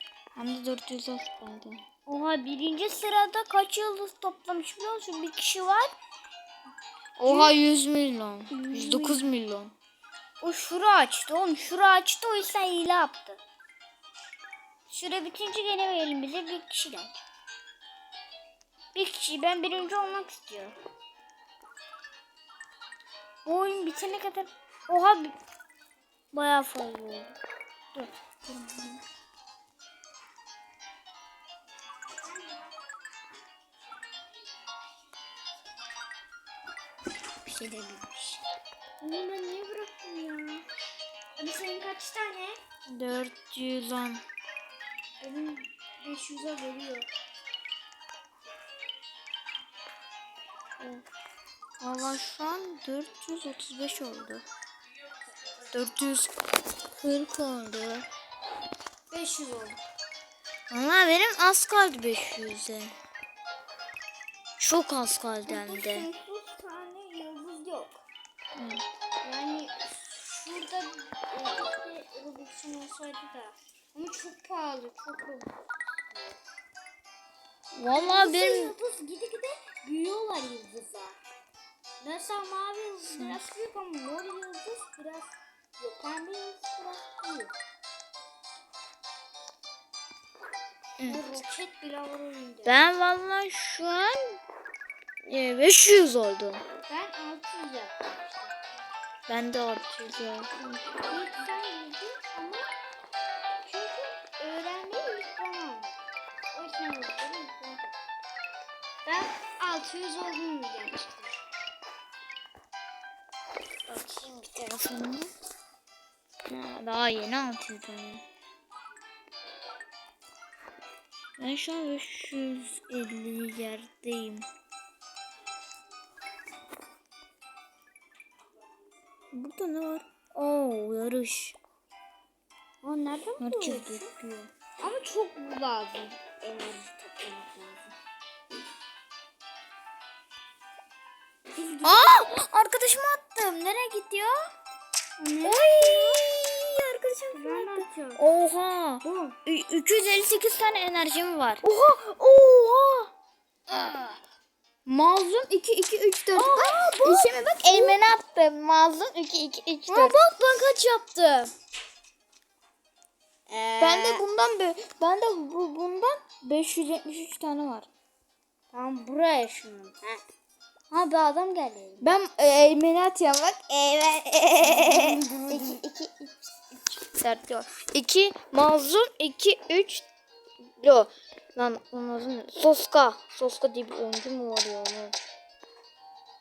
Hem de 400 az kaldı. Oha birinci sırada kaç yıldız toplamış biliyor musun? Bir kişi var. Oha 100 milyon. 100 109 milyon. O şura açtı oğlum. Şura açtı o yüzden hile yaptı. Şura bitince gene verelim bize bir kişi gelecek. Bir kişi ben birinci olmak istiyorum. Bu oyun bitene kadar oha bayağı fazla oldu. Dur. dur. Bir şey de bilmiş. Onu ben niye bıraktım ya? Abi senin kaç tane? 410. Benim 500'e veriyor. Valla şu an 435 oldu. 440 oldu. 500 oldu. Ama benim az kaldı 500'e. Çok az kaldı hem de. Sonsuz tane yıldız yok. Hı. Yani şurada e, işte Robux'un olsaydı da. Ama çok pahalı, çok Robux. Valla benim Yıldız gide gide büyüyorlar yıldızlar. Mesela mavi yıldız biraz büyük ama mor yıldız biraz yok. Pembe yıldız biraz büyük. Evet. Roket bile oyunda. ben valla şu an e, 500 oldum. Ben 600 yaptım. Ben de 600 oldum. İlk sen 600 oldum gerçekten. Bakayım bir telefonuma. Ha, daha yeni 600 oldum. Ben şu an 550 yerdeyim. Burada ne var? Oo yarış. Aa nereden buluyorsun? Ama çok lazım. Enerji Biz Aa! Arkadaşıma attım. Nereye gidiyor? Ne? Oy! Arkadaşım attı. Oha! Bu. Ü- 258 tane enerjim var. Oha! Oha! Mazlum 2 2 3 4. Aa, İşime bak Eymen'e attım. Mazlum 2 2 3 4. bak ben kaç yaptım. Ee, Ben de bundan bö- ben de bu bundan 573 tane var. Tamam buraya şunu. Ha. Ha bir adam geldi. Ben e, atıyorum bak. Eymen. 2 2 3 4 yok. 2 Mazlum 2 3 Yo. Lan Mazlum Soska. Soska diye bir oyuncu mu var ya onun?